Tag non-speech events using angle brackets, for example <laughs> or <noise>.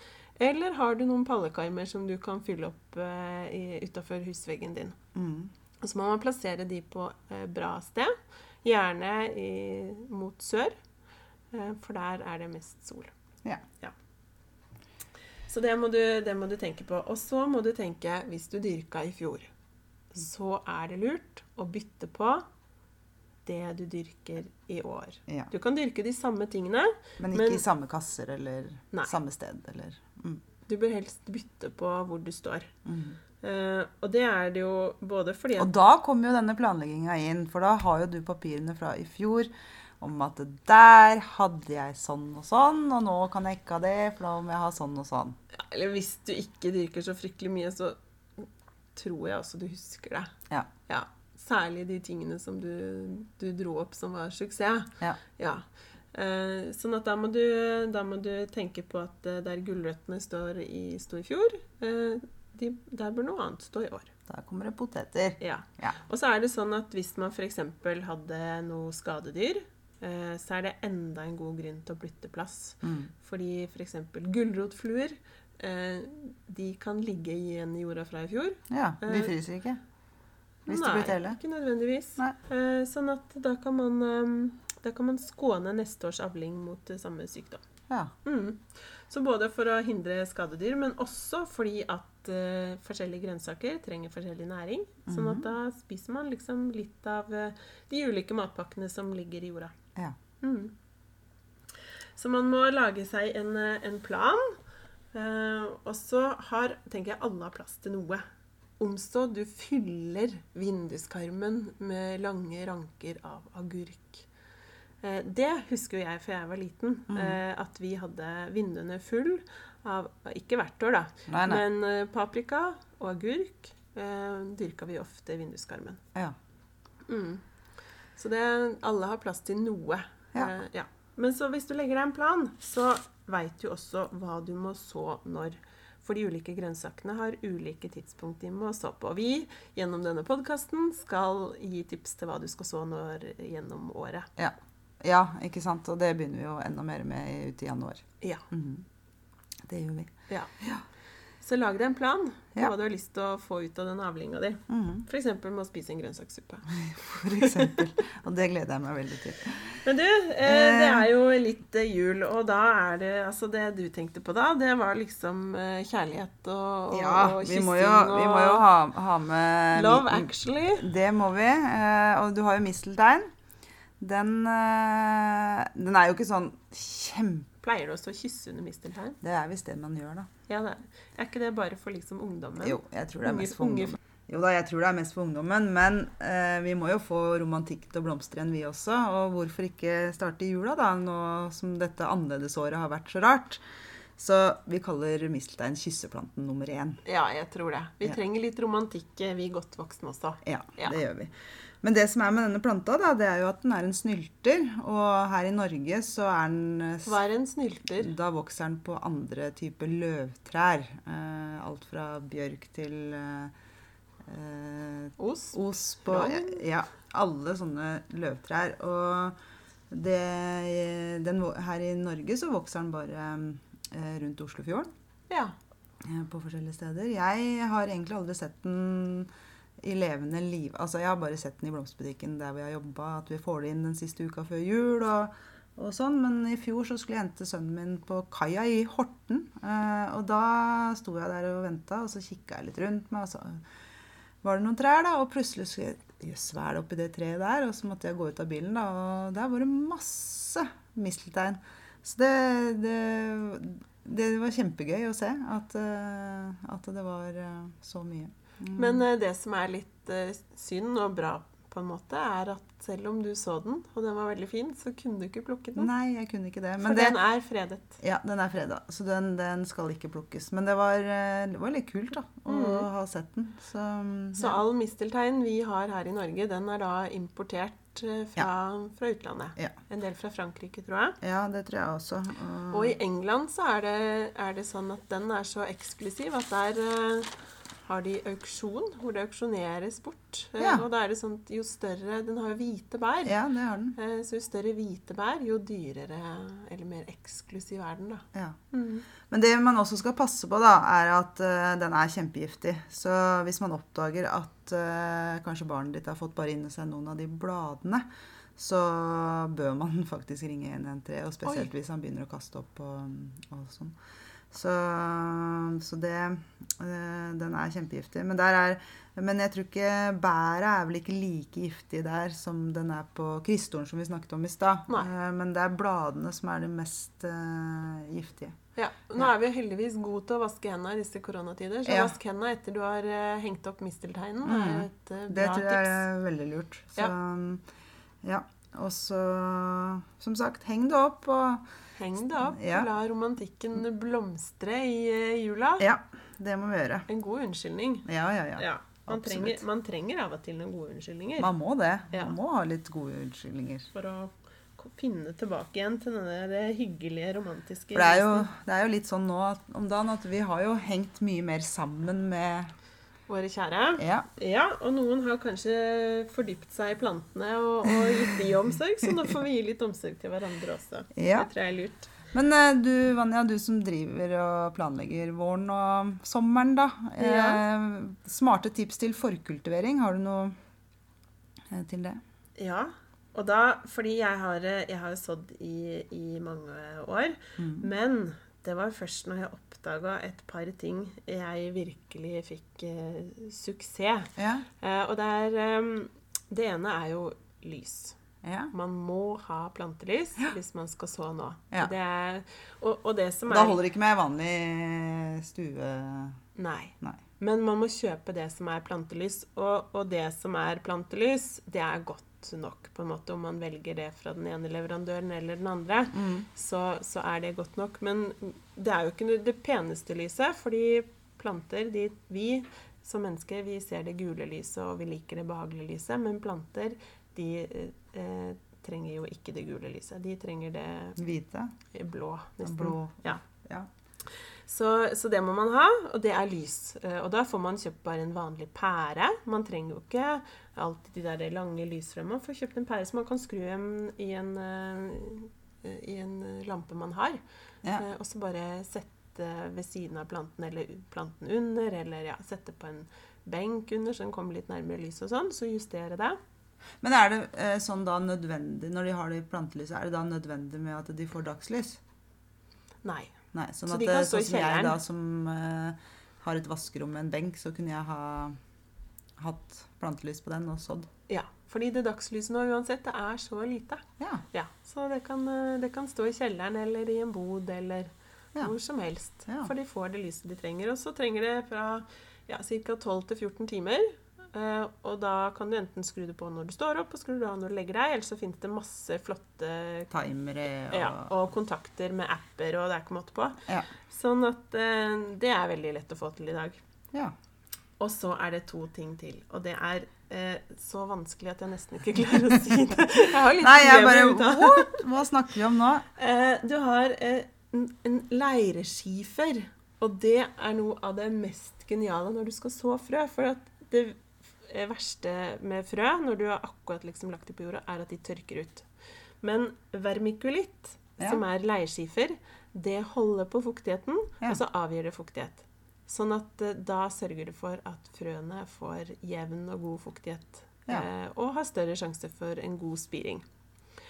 Eller har du noen pallekarmer som du kan fylle opp eh, utafor husveggen din? Mhm. Og så må man plassere de på eh, bra sted, gjerne i, mot sør, eh, for der er det mest sol. Ja. Så det må, du, det må du tenke på. Og så må du tenke, hvis du dyrka i fjor, så er det lurt å bytte på det du dyrker i år. ja. Du kan dyrke de samme tingene. Men ikke Men- i samme kasser eller Nei. samme sted eller mhm. Du bør helst bytte på hvor du står. Mhm. Eh, og det er det jo både fordi at Og da kommer jo denne planlegginga inn, for da har jo du papirene fra i fjor om at der hadde jeg sånn og sånn, og nå kan jeg ikke ha det, for da må jeg ha sånn og sånn. Eller hvis du ikke dyrker så fryktelig mye, så tror jeg også du husker det. Ja. Særlig de tingene som du, du dro opp som var suksess. Ja. Eh, sånn at da må, du, da må du tenke på at eh, der gulrøttene står i, sto i fjor, eh, de, der bør noe annet stå i år. Da kommer det poteter. Ja. Ja. Og så er det sånn at hvis man f.eks. hadde noe skadedyr, eh, så er det enda en god grunn til å bytte plass. Mhm. Fordi f.eks. For gulrotfluer eh, de kan ligge igjen i jorda fra i fjor. Ja, de Eh, fryser ikke. Hvis de blir telle. ikke nødvendigvis. Nei. Eh, sånn at da kan, man, eh, da kan man skåne neste års avling mot eh, samme sykdom. Ja. Mm. Så både for å hindre skadedyr, men også fordi at eh, forskjellige grønnsaker trenger forskjellig næring. Sånn at Mhm. da spiser man liksom litt av eh, de ulike matpakkene som ligger i jorda. Ja. Mm. Så man må lage seg en, eh, en plan. Eh, og så har, tenker jeg, alle har plass til noe. Om så du fyller vinduskarmen med lange ranker av agurk. Eh, det husker jo jeg fra jeg var liten, Mm. eh, at vi hadde vinduene full av Ikke hvert år, da, Nei, nei. men eh, paprika og agurk eh, dyrka vi ofte i vinduskarmen. Ja. Mm. Så det, alle har plass til noe. Ja. Eh, ja. Men så hvis du legger deg en plan, så veit du også hva du må så når. For de ulike grønnsakene har ulike tidspunkt de må så på. Og vi gjennom denne podkasten skal gi tips til hva du skal så når gjennom året. ja, ikke sant. Og det begynner vi jo enda mer med ute i januar. Ja. Mhm. Det gjør vi. ja. Så lag deg en plan på Ja. hva du har lyst til å få ut av den avlinga di. Mhm, F.eks. med å spise en grønnsakssuppe. For eksempel. Og det gleder jeg meg veldig til. Men du, eh, det er jo litt eh, jul, og da er det Altså, det du tenkte på da, det var liksom eh, kjærlighet og, og, Ja, og vi kyssing må jo, vi må jo ha, ha med Love actually. Det må vi. eh, Og du har jo misteltein. Den, eh, den er jo ikke sånn kjempe... Pleier du også å kysse under misteltein? Det er visst det man gjør, da. Ja, det er. er ikke det bare for liksom ungdommen? Jo, jeg tror det er Unge- mest for unge- ungdommen. Jo da, jeg tror det er mest for ungdommen, men eh, vi må jo få romantikk til å blomstre igjen, vi også. Og hvorfor ikke starte i jula, da, nå som dette annerledesåret har vært så rart. Så vi kaller misteltein kysseplanten nummer én. Ja, jeg tror det. Vi Ja. trenger litt romantikk, eh, vi godt voksne også. Ja, Ja. det gjør vi. Men det som er med denne planta, da, det er jo at den er en snylter. Og her i Norge så er den eh, s- Vær en snylter. Da vokser den på andre typer løvtrær. Eh, alt fra bjørk til eh, eh, Os. os på Gran. Ja, alle sånne løvtrær. Og det, den, vo- her i Norge så vokser den bare eh, rundt Oslofjorden Ja. eh, på forskjellige steder. Jeg har egentlig aldri sett den i levende liv. Altså, jeg har bare sett den i blomsterbutikken der vi har jobba, at vi får det inn den siste uka før jul og, og sånn. Men i fjor så skulle jeg hente sønnen min på kaia i Horten. eh, og da sto jeg der og venta, og så kikka jeg litt rundt meg, og så var det noen trær, da. Og plutselig så jeg, Jøss, hva er det oppi det treet der? Og så måtte jeg gå ut av bilen, da. Og der var det masse misteltein. Så det, det, det var kjempegøy å se at, eh, at det var eh, så mye. Mm. Men eh, det som er litt eh, synd og bra, på en måte, er at selv om du så den, og den var veldig fin, så kunne du ikke plukke den. Nei, jeg kunne ikke det. For Men det, den er fredet. ja, den er freda, så den, den skal ikke plukkes. Men det var, eh, det var litt kult da, å Mm. ha sett den. Så, Så ja. all misteltein vi har her i Norge, den er da importert eh, fra, fra utlandet. Ja. En del fra Frankrike, tror jeg. ja, det tror jeg også. Og- Og i England så er det, er det sånn at den er så eksklusiv at der eh, har de auksjon, hvor det auksjoneres bort. Eh, Ja. Og da er det sånn at jo større Den har jo hvite bær. Ja, det har den. Eh, Så jo større hvite bær, jo dyrere eller mer eksklusiv er den, da. Ja. Men det man også skal passe på, da, er at eh, den er kjempegiftig. Så hvis man oppdager at eh, kanskje barnet ditt har fått bare inni seg noen av de bladene, så bør man <laughs> faktisk ringe 113, og spesielt hvis han begynner å kaste opp og, og sånn. Så, så det eh, Den er kjempegiftig. Men, der er, men jeg tror ikke bæret er vel ikke like giftig der som den er på kristoren som vi snakket om i stad. Nei. Eh, Men det er bladene som er de mest eh, giftige. Ja, Nå er vi jo heldigvis gode til å vaske hendene i disse koronatider, så Ja. vask hendene etter du har eh, hengt opp mistelteinen. er jo Mm. et eh, Det bra tror jeg tips. er veldig lurt. Så, mm, ja. Og så, som sagt, heng det opp og Heng det opp. Ja. Mm. La romantikken blomstre i eh, jula. Ja, det må vi gjøre. En god unnskyldning. Ja, ja, ja. Ja. Man, absolutt. trenger, man trenger av og til noen gode unnskyldninger Man må det. Ja. Man må ha litt gode unnskyldninger. for å ko- finne tilbake igjen til den der eh, hyggelige, romantiske For det er, jo, det er jo litt sånn nå at, om dagen at vi har jo hengt mye mer sammen med reisen, våre kjære. Ja. Ja, og noen har kanskje fordypt seg i plantene og, og gitt de omsorg, så nå får vi gi litt omsorg til hverandre også. ja. Det tror jeg er lurt. Men eh, du, Vanja, du som driver og planlegger våren og sommeren, da. Ja. Eh, smarte tips til forkultivering. Har du noe eh, til det? Ja, og da, fordi jeg har, eh, jeg har jo sådd i, i mange år, Mm. men det var først når jeg oppdaga et par ting jeg virkelig fikk eh, suksess. Ja. Eh, og det er eh, Det ene er jo lys. ja. Man må ha plantelys hvis man skal så nå. Ja. Det er, og, og det som Da er holder det ikke med vanlig eh, stue... Nei. Nei. Men man må kjøpe det som er plantelys, og, og det som er plantelys, det er godt nok, på en måte. Om man velger det fra den ene leverandøren eller den andre, så, så er det godt nok. Men det er jo ikke noe- det peneste lyset, fordi planter, de, vi som mennesker, vi ser det gule lyset, og vi liker det behagelige lyset, men planter, de eh, eh, trenger jo ikke det gule lyset. De trenger det Hvite. blå, nesten. Blå. Ja. Ja. Så, så det må man ha, og det er lys. Eh, Og da får man kjøpt bare en vanlig pære. Man trenger jo ikke alltid de der lange lysfrøene. Man får kjøpt en pære som man kan skru en, i, en, eh, i en lampe man har. Ja. Eh, Og så bare sette ved siden av planten, eller u- planten under, eller ja, sette på en benk under, så den kommer litt nærmere lyset og sånn. Så justere det. Men er det eh, sånn da nødvendig, når de har det i plantelyset, er det da nødvendig med at de får dagslys? Nei. Nei, sånn Så at de kan eh, stå i sånn som jeg kjelleren? da som eh, har et vaskerom med en benk, så kunne jeg ha hatt plantelys på den og sådd. Ja. Fordi det dagslyset nå uansett, det er så lite. Ja. Ja, så det kan, eh, det kan stå i kjelleren eller i en bod eller Ja. hvor som helst. Ja. For de får det lyset de trenger. Og så trenger det fra ja, ca. 12 til 14 timer. Eh, og da kan du enten skru det på når du står opp, og skru det av når du legger deg. Eller så finnes det masse flotte Timere eh, og ja, og kontakter med apper, og det er ikke måte på. Ja. Sånn at eh, det er veldig lett å få til i dag. ja. Og så er det to ting til. Og det er eh, så vanskelig at jeg nesten ikke klarer å si det. <laughs> Jeg har litt Nei, jeg bare problemer ut av det. What? Hva snakker vi om nå? Eh, du har eh, en, en leireskifer, og det er noe av det mest geniale når du skal så frø. For at det eh, verste med frø, når du har akkurat liksom lagt det på jorda, er at de tørker ut. Men vermikulitt, Ja. som er leirskifer, det holder på fuktigheten, Ja. og så avgjør det fuktighet. Sånn at eh, da sørger du for at frøene får jevn og god fuktighet, Ja. eh, og har større sjanse for en god spiring.